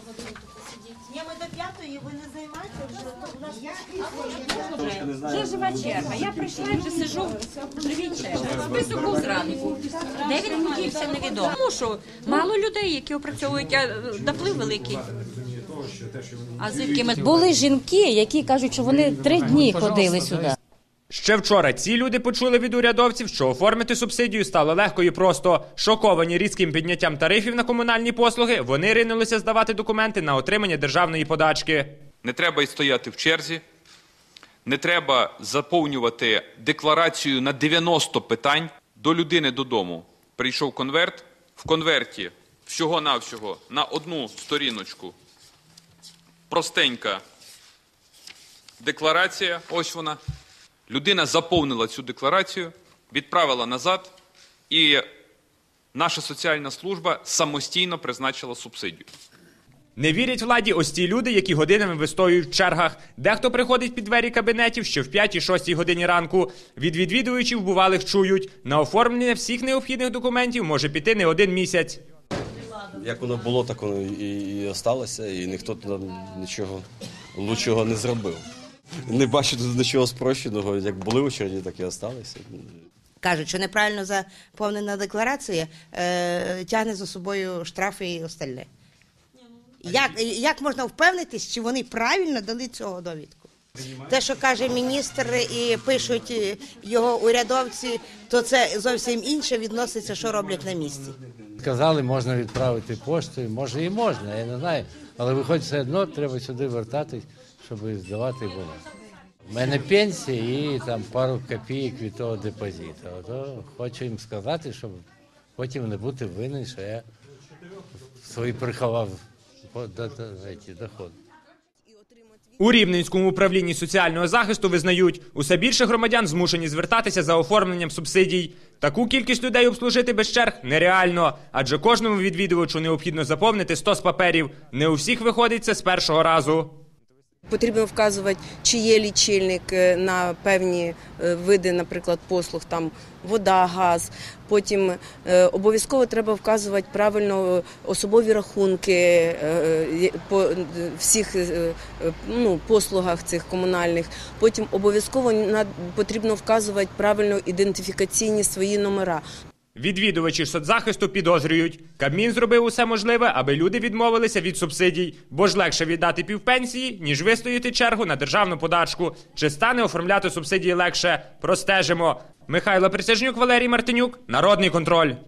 Вже жива черга. Я прийшла і вже сижу. Живіть черга. Список був зранку. Де він подівся, невідомо. Тому що мало людей, які опрацьовують, а наплив великий. А звідки ми Були жінки, які кажуть, що вони три дні ходили сюди. Ще вчора ці люди почули від урядовців, що оформити субсидію стало легко і просто. Шоковані різким підняттям тарифів на комунальні послуги, вони ринулися здавати документи на отримання державної подачки. Не треба й стояти в черзі, не треба заповнювати декларацію на 90 питань. До людини додому прийшов конверт. В конверті всього-навсього на одну сторіночку простенька декларація. Ось вона. Людина заповнила цю декларацію, відправила назад, і наша соціальна служба самостійно призначила субсидію. Не вірять владі ось ті люди, які годинами вистоюють в чергах. Дехто приходить під двері кабінетів ще в 5-6 годині ранку. Від відвідувачів бувалих чують, на оформлення всіх необхідних документів може піти не один місяць. Як воно було, так воно і, і осталося, і ніхто там нічого лучшого не зробив. Не бачу тут нічого спрощеного, як були у черзі, так і осталося. Кажуть, що неправильно заповнена декларація е, тягне за собою штрафи і остальне. Як, як можна впевнитись, чи вони правильно дали цього довідку? Те, що каже міністр і пишуть е, його урядовці, то це зовсім інше відноситься, що роблять на місці. Сказали, можна відправити поштою, може і можна, я не знаю. Але виходить, все одно треба сюди вертатись, щоб здавати було. У мене пенсія і там пару копійок від того депозиту. Ото хочу їм сказати, щоб потім не бути винен, що я свої приховав по- до- до- ці доходи. У Рівненському управлінні соціального захисту визнають, усе більше громадян змушені звертатися за оформленням субсидій. Таку кількість людей обслужити без черг нереально, адже кожному відвідувачу необхідно заповнити 100 з паперів. Не у всіх виходить це з першого разу. Потрібно вказувати, чи є лічильник е, на певні е, види, наприклад, послуг, там вода, газ. Потім е, обов'язково треба вказувати правильно особові рахунки по всіх ну, послугах цих комунальних. Потім обов'язково потрібно вказувати правильно ідентифікаційні свої номера. Відвідувачі соцзахисту підозрюють, Кабмін зробив усе можливе, аби люди відмовилися від субсидій, бо ж легше віддати півпенсії, ніж вистояти чергу на державну подачку. Чи стане оформляти субсидії легше? Простежимо. Михайло Присяжнюк, Валерій Мартинюк, Народний контроль.